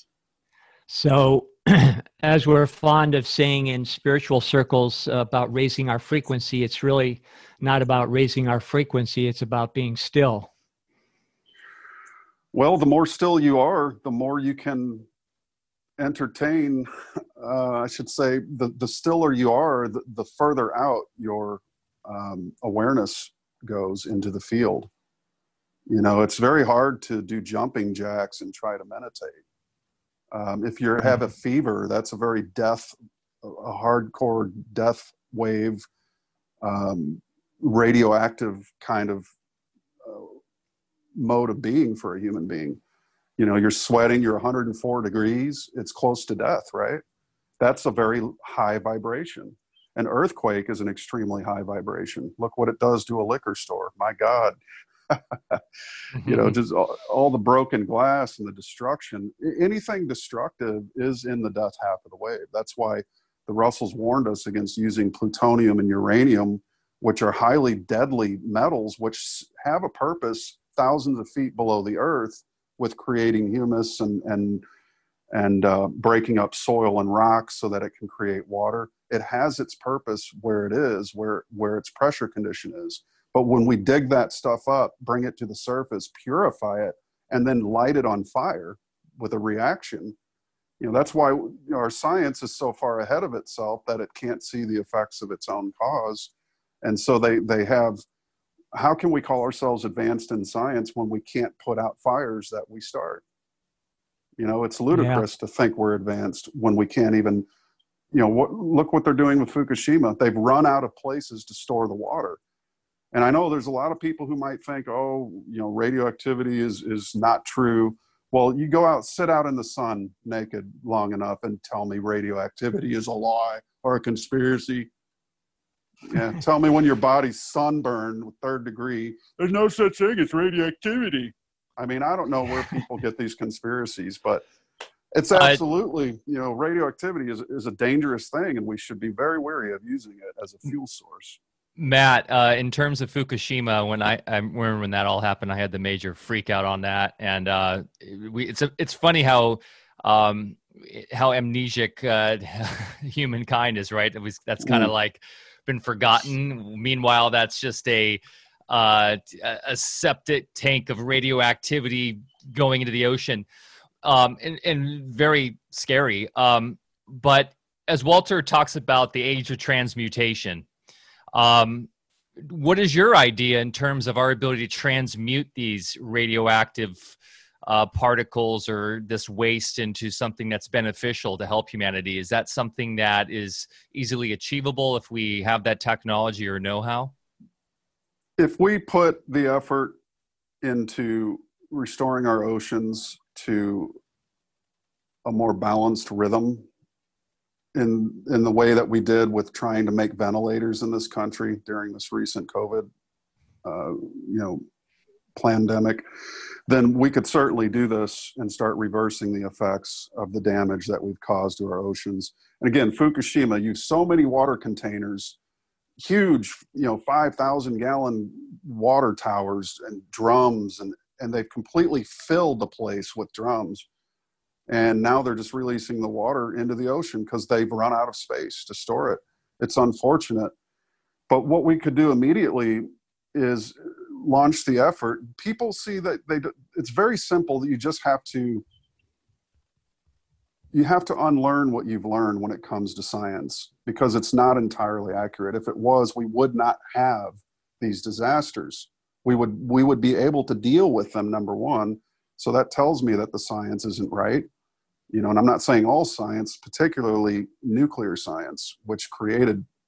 So, as we're fond of saying in spiritual circles about raising our frequency, it's really not about raising our frequency, it's about being still. Well, the more still you are, the more you can entertain. Uh, I should say, the, the stiller you are, the, the further out your um, awareness goes into the field. You know, it's very hard to do jumping jacks and try to meditate. Um, if you have a fever, that's a very death, a hardcore death wave, um, radioactive kind of uh, mode of being for a human being. You know, you're sweating, you're 104 degrees, it's close to death, right? That's a very high vibration. An earthquake is an extremely high vibration. Look what it does to a liquor store. My God, you know, mm-hmm. just all, all, the broken glass and the destruction. Anything destructive is in the death half of the wave. That's why the Russells warned us against using plutonium and uranium, which are highly deadly metals, which have a purpose thousands of feet below the earth with creating humus and and and uh, breaking up soil and rocks so that it can create water. It has its purpose where it is, where where its pressure condition is but when we dig that stuff up, bring it to the surface, purify it, and then light it on fire with a reaction, you know, that's why you know, our science is so far ahead of itself that it can't see the effects of its own cause. And so they, they have, how can we call ourselves advanced in science when we can't put out fires that we start? You know, it's ludicrous yeah. to think we're advanced when we can't even, you know, what, look what they're doing with Fukushima. They've run out of places to store the water and I know there's a lot of people who might think, oh, you know, radioactivity is is not true. Well, you go out, sit out in the sun naked long enough, and tell me radioactivity is a lie or a conspiracy. Yeah, tell me when your body's sunburned with third degree. There's no such thing as radioactivity. I mean, I don't know where people get these conspiracies, but it's absolutely, you know, radioactivity is, is a dangerous thing, and we should be very wary of using it as a fuel source. Matt, uh, in terms of Fukushima, when I, I remember when that all happened, I had the major freak out on that, and uh, we, it's a, it's funny how um, how amnesic uh, humankind is, right? It was that's kind of like been forgotten. Meanwhile, that's just a uh, a septic tank of radioactivity going into the ocean, um, and, and very scary. Um, but as Walter talks about the age of transmutation um, what is your idea in terms of our ability to transmute these radioactive uh, particles or this waste into something that's beneficial to help humanity? Is that something that is easily achievable if we have that technology or know how? If we put the effort into restoring our oceans to a more balanced rhythm in in the way that we did with trying to make ventilators in this country during this recent COVID, uh, you know, pandemic, then we could certainly do this and start reversing the effects of the damage that we've caused to our oceans. And again, Fukushima used so many water containers, huge, you know, five thousand gallon water towers and drums, and and they've completely filled the place with drums and now they're just releasing the water into the ocean because they've run out of space to store it. It's unfortunate. But what we could do immediately is launch the effort. People see that they it's very simple that you just have to you have to unlearn what you've learned when it comes to science because it's not entirely accurate. If it was we would not have these disasters. We would we would be able to deal with them number one. So that tells me that the science isn't right you know and i'm not saying all science particularly nuclear science which created